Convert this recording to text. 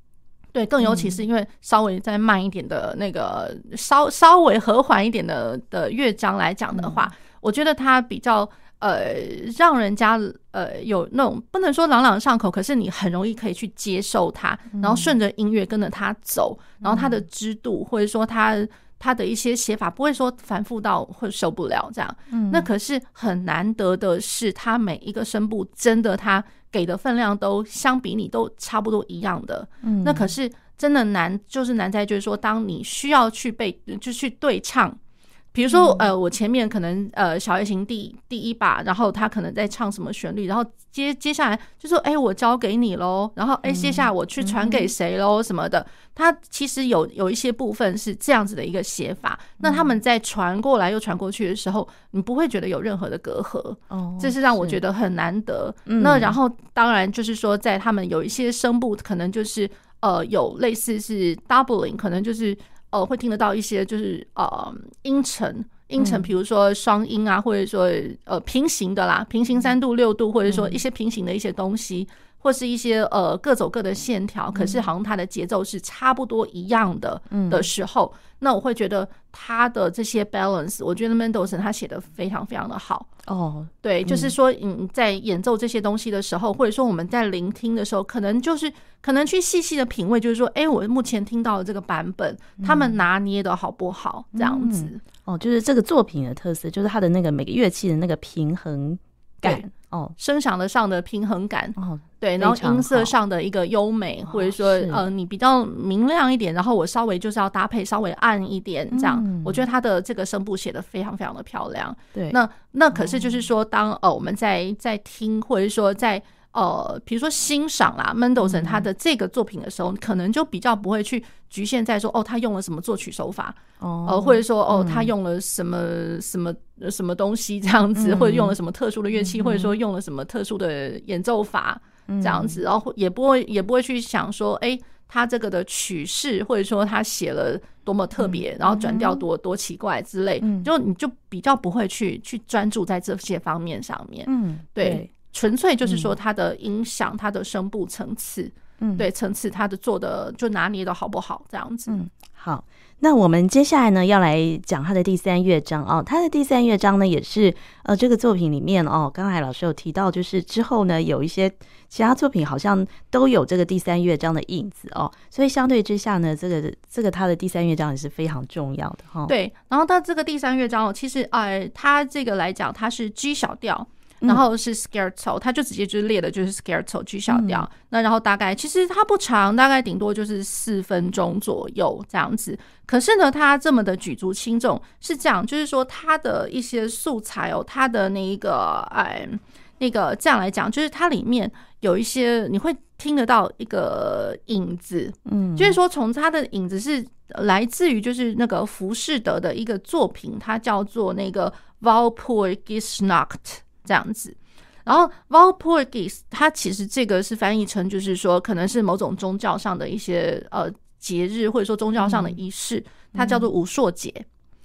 对，更尤其是因为稍微再慢一点的那个稍稍微和缓一点的的乐章来讲的话，我觉得它比较呃让人家呃有那种不能说朗朗上口，可是你很容易可以去接受它，然后顺着音乐跟着它走，然后它的支度或者说它。他的一些写法不会说繁复到会受不了这样，嗯，那可是很难得的是，他每一个声部真的他给的分量都相比你都差不多一样的，嗯，那可是真的难，就是难在就是说，当你需要去被，就去对唱。比如说，呃，我前面可能呃小夜行第第一把，然后他可能在唱什么旋律，然后接接下来就说，哎，我交给你喽，然后哎，接下来我去传给谁喽什么的。他其实有有一些部分是这样子的一个写法，那他们在传过来又传过去的时候，你不会觉得有任何的隔阂，哦，这是让我觉得很难得。那然后当然就是说，在他们有一些声部可能就是呃有类似是 doubling，可能就是。呃，会听得到一些就是呃音程，音程，比如说双音啊，或者说呃平行的啦，平行三度六度，或者说一些平行的一些东西，或是一些呃各走各的线条，可是好像它的节奏是差不多一样的的时候，那我会觉得他的这些 balance，我觉得 Mendelssohn 他写的非常非常的好。哦，对，就是说你在演奏这些东西的时候，或者说我们在聆听的时候，可能就是可能去细细的品味，就是说，哎，我目前听到的这个版本，他们拿捏的好不好？这样子。哦，就是这个作品的特色，就是它的那个每个乐器的那个平衡感。哦，声响的上的平衡感。哦，对，然后音色上的一个优美，或者说，呃，你比较明亮一点，然后我稍微就是要搭配稍微暗一点，这样，我觉得他的这个声部写的非常非常的漂亮。对，那那可是就是说，当呃我们在在听，或者说在。呃，比如说欣赏啦，Mendelssohn 他的这个作品的时候，可能就比较不会去局限在说，哦，他用了什么作曲手法，哦，呃，或者说，哦，他用了什么什么什么东西这样子，或者用了什么特殊的乐器，或者说用了什么特殊的演奏法这样子，然后也不会也不会去想说，哎，他这个的曲式，或者说他写了多么特别，然后转调多多奇怪之类，就你就比较不会去去专注在这些方面上面，嗯，对。纯粹就是说，它的音响，它的声部层次，嗯，对层次，它的做的就拿捏的好不好，这样子。嗯，好，那我们接下来呢，要来讲它的第三乐章哦。它的第三乐章呢，也是呃，这个作品里面哦，刚才老师有提到，就是之后呢，有一些其他作品好像都有这个第三乐章的影子哦。所以相对之下呢，这个这个它的第三乐章也是非常重要的哈。对，然后它这个第三乐章哦，其实呃，它这个来讲，它是 G 小调。然后是 scherzo，它就直接就是列的就是 scherzo G 小调。嗯、那然后大概其实它不长，大概顶多就是四分钟左右这样子。可是呢，它这么的举足轻重是这样，就是说它的一些素材哦，它的那一个哎那个这样来讲，就是它里面有一些你会听得到一个影子，嗯，就是说从它的影子是来自于就是那个浮士德的一个作品，它叫做那个 Walpurgisnacht。这样子，然后 v a l p u r g i s 它其实这个是翻译成，就是说可能是某种宗教上的一些呃节日，或者说宗教上的仪式，它叫做武朔节。